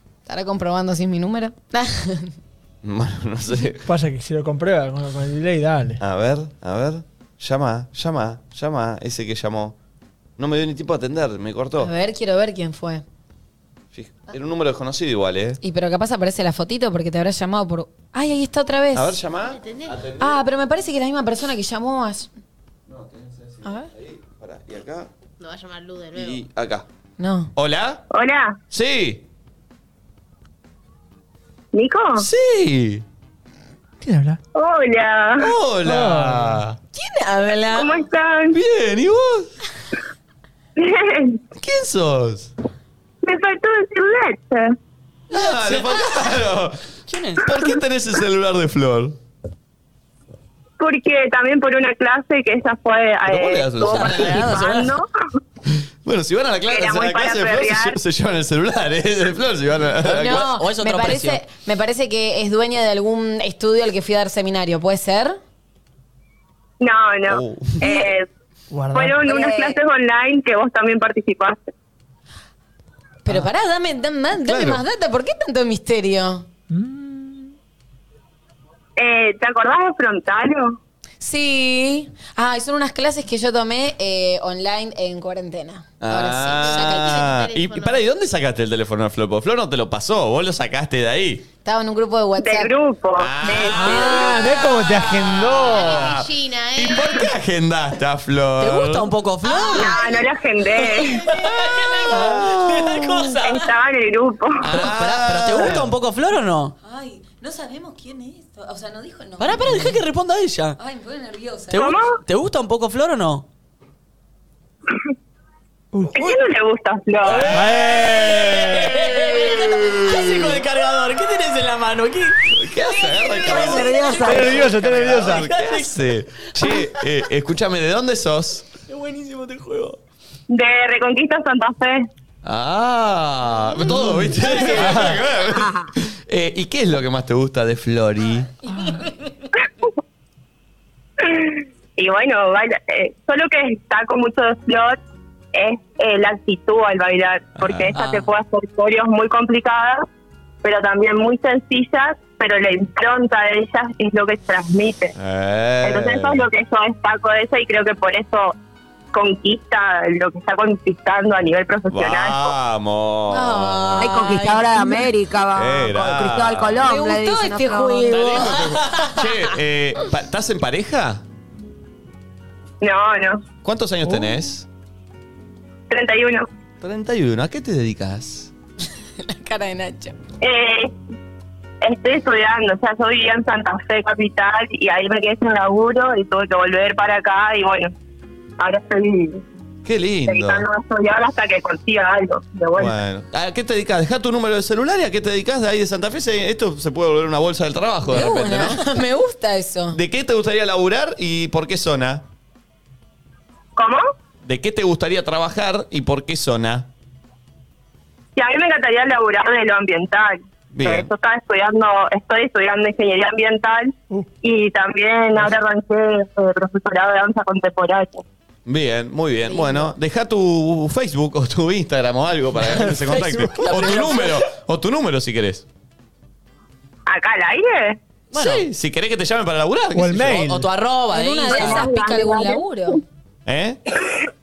¿Estará comprobando si es mi número? Bueno, no sé. Pasa que si lo comprueba con, con el delay, dale. A ver, a ver. Llama, llama, llama. Ese que llamó. No me dio ni tiempo a atender, me A cortó. ver, quiero ver quién fue. Fij- Era un número desconocido igual, ¿eh? Y pero capaz aparece la fotito porque te habrás llamado por. Ay, ahí está otra vez. A ver, llamá. Atendé. Ah, pero me parece que es la misma persona que llamó a. A ver. Pará, y acá. No va a llamar Lu de nuevo. Y acá. No. ¿Hola? Hola, Sí. ¿Nico? Sí. ¿Quién habla? Oh. Hola. Ah. Hola. ¿Quién habla? ¿Cómo están? Bien, ¿y vos? Bien. ¿Quién sos? Me faltó decir leche. Ah, le faltaron. ¿Quién es? ¿Por qué tenés el celular de Flor? Porque también por una clase que ella fue eh, ¿Pero cómo le das un estuvo Eh, celular? participando. Bueno, si van a la clase, Era a muy la clase de para Flor, se, perrear. lle- se llevan el celular, ¿eh? De Flor, si van a la No, clase. me, parece, me parece que es dueña de algún estudio al que fui a dar seminario, ¿puede ser? No, no. Oh. Eh, fueron unas Eh. clases online que vos también participaste. Ah. Pero pará, dame, dame más- dame Claro. más data, ¿por qué tanto misterio? Mm. Eh, ¿Te acordás de Frontalo? Sí. Ah, y son unas clases que yo tomé eh, online en cuarentena. Ah, saca el y, y para, ¿y dónde sacaste el teléfono de Flor? Porque Flor no te lo pasó, vos lo sacaste de ahí. Estaba en un grupo de WhatsApp. grupo. Ah, ve cómo te agendó. China, eh. ¿Y por qué agendaste a Flor? Ah, Ah, ¿Te gusta un poco Flor? No, no la agendé. Ah. Estaba en el grupo. Pará, Ah, ¿Pero te gusta un poco Flor o no? Ay, no sabemos quién es. O sea, no dijo el nombre. Pará, pará, dejá que responda ella. Ay, me pone nerviosa. ¿Te, gu- ¿Te gusta un poco Flor o no? ¿A quién no le gusta Flor? Eh. ¿Qué haces con el cargador? ¿Qué tenés en la mano? ¿Qué, ¿Qué haces? Agarra el Está cargador. nerviosa. Está nerviosa, está nerviosa. ¿Qué hace? Che, eh, escúchame, ¿de dónde sos? Es buenísimo este juego. De Reconquista Santa Fe. Ah, todo, ¿viste? Ah, Eh, ¿Y qué es lo que más te gusta de Flori? Y bueno, baila, eh, solo que destaco mucho de Flor es eh, la actitud al bailar, porque ella Ah. te puede hacer coreos muy complicadas, pero también muy sencillas, pero la impronta de ellas es lo que transmite. Entonces eso es lo que yo destaco de ella y creo que por eso conquista lo que está conquistando a nivel profesional. Vamos. Ah. Ay, conquistadora de América, va. Qué grande. Cristóbal Colón. Me le gustó dicen este acá. juego. Che, eh, pa- ¿estás en pareja? No, no. ¿Cuántos años tenés? 31. 31. Uh. ¿A qué te dedicas? Cara de Nacho. Eh, estoy estudiando, o sea, yo vivía en Santa Fe, capital, y ahí me quedé sin laburo y tuve que volver para acá y bueno, ahora estoy Qué lindo. dedicando a estudiar hasta que consiga algo. Pero bueno, Bueno, ¿a qué te dedicas? Deja tu número de celular y a qué te dedicas de ahí de Santa Fe. Se- Esto se puede volver una bolsa del trabajo de repente, ¿no? me gusta eso. ¿De qué te gustaría laburar y por qué zona? ¿Cómo? ¿De qué te gustaría trabajar y por qué zona? Y a mí me encantaría laburar de lo ambiental. Bien. Yo estaba estudiando, estoy estudiando ingeniería ambiental Uh. y también ahora arranqué eh, profesorado de danza contemporánea. Bien, muy bien. Bueno, deja tu Facebook o tu Instagram o algo para que la gente se contacte. Facebook, la O tu primera número, o tu número si querés. ¿Acá al aire? sí, si querés que te llamen para laburar. qué sé yo. arroba En una de esas pica algún laburo. ¿Eh?